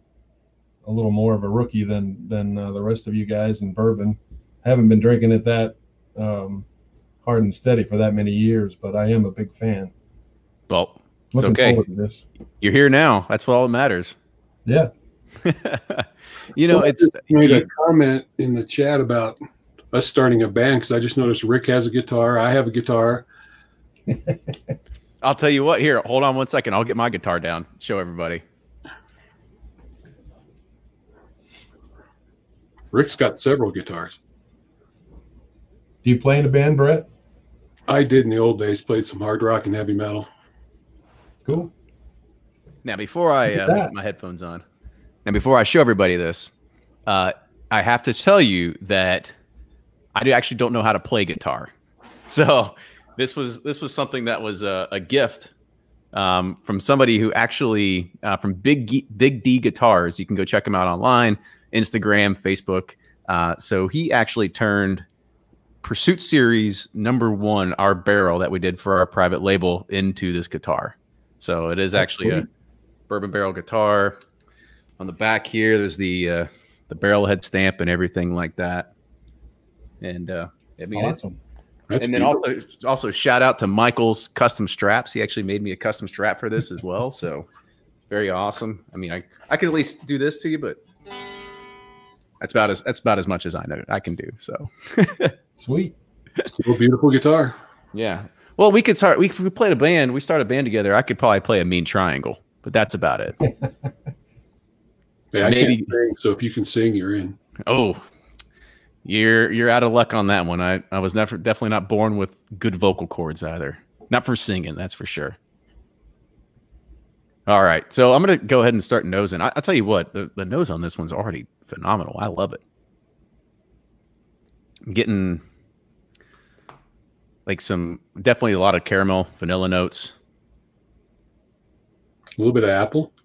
a little more of a rookie than than uh, the rest of you guys in bourbon. I haven't been drinking it that um, hard and steady for that many years, but I am a big fan. Well, Looking okay. forward to this. you're here now. That's what all that matters. Yeah. you know, Well, I it's just made a comment in the chat about us starting a band because I just noticed Rick has a guitar, I have a guitar. I'll tell you what. Here, hold on one second. I'll get my guitar down. Show everybody. Rick's got several guitars. Do you play in a band, Brett? I did in the old days, played some hard rock and heavy metal. Cool. Now, before I uh, at let me that. put my headphones on, and before I show everybody this, uh, I have to tell you that I do actually don't know how to play guitar. So this was this was something that was a, a gift um, from somebody who actually uh, from Big G- Big D Guitars. You can go check him out online, Instagram, Facebook. Uh, so he actually turned Pursuit Series number one, our barrel that we did for our private label, into this guitar. So it is actually a bourbon barrel guitar. On the back here, there's the uh, the barrel head stamp and everything like that. And uh, I mean, Awesome. That's and then beautiful. also also shout out to Michael's custom straps. He actually made me a custom strap for this as well. So very awesome. I mean, I I could at least do this to you, but that's about as that's about as much as I know I can do. So Sweet. Still a beautiful guitar. yeah. Well, we could start. We if we played a band. We start a band together. I could probably play a mean triangle, but that's about it. Yeah, Maybe- sing, so if you can sing, you're in. Oh, you're you're out of luck on that one. I I was never definitely not born with good vocal cords either. Not for singing, that's for sure. All right, so I'm gonna go ahead and start nosing. I, I'll tell you what, the, the nose on this one's already phenomenal. I love it. I'm getting like some definitely a lot of caramel, vanilla notes. A little bit of apple.